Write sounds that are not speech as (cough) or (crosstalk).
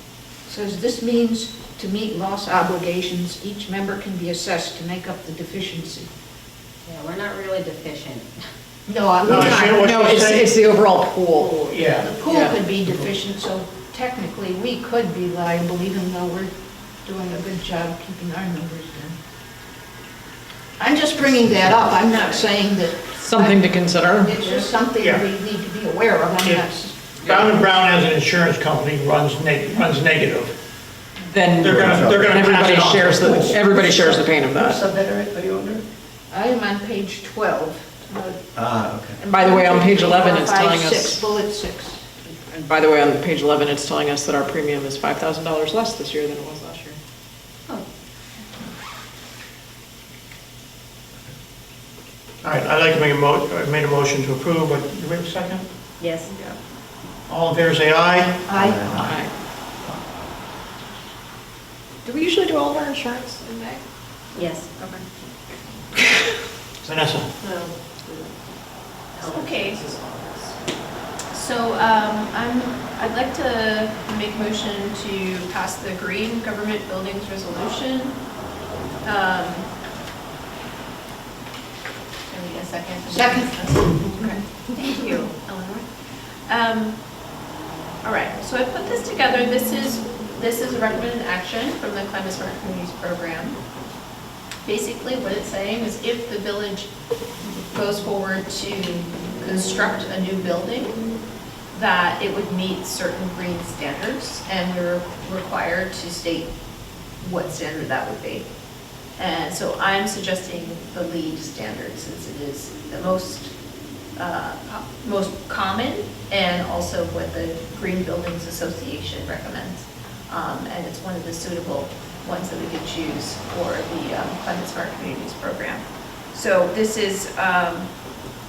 Says this means to meet loss obligations, each member can be assessed to make up the deficiency. Yeah, we're not really deficient. (laughs) No, I'm No, I see what not. you're No, it's, saying. it's the overall pool. Yeah. The pool Yeah. could be deficient, so technically we could be liable even though we're doing a good job keeping our numbers down. I'm just bringing that up. I'm not saying that. Something to consider. It's just something Yeah. we need to be aware of. I'm not, s- Brown and Brown as an insurance company runs neg, runs negative. Then They're gonna, they're gonna pass everybody it on. shares the, everybody shares the pain of Which that. subheader are you under? I am on page 12. uh, Ah, okay. And by the way, on page 11, it's Five, telling six, us, Bullet six. and by the way, on page 11, it's telling us that our premium is $5,000 less this year than it was last year. Oh, All right, I'd like to make a mo, I made a motion to approve, but you wait a second? yes. All in favor, say aye. I, Aye. Do we usually do all of our insurance in May? Yes. Okay. Vanessa? Well, the- Okay. This is all. So um, I'm, I'd like to make motion to pass the green government buildings resolution. Um, I need a second. Second. Okay. Thank you, Eleanor. Um, All right, so I put this together. This is, this is a recommended action from the Climate Smart Communities Program. Basically, what it's saying is if the village goes forward to construct a new building, that it would meet certain green standards, and we were required to state what standard that would be. And so I'm suggesting the LEED standard, since it is the most, uh, po- most common, and also what the Green Buildings Association recommends. Um, And it's one of the suitable ones that we could choose for the um, Climate Smart Communities Program. So this is, um,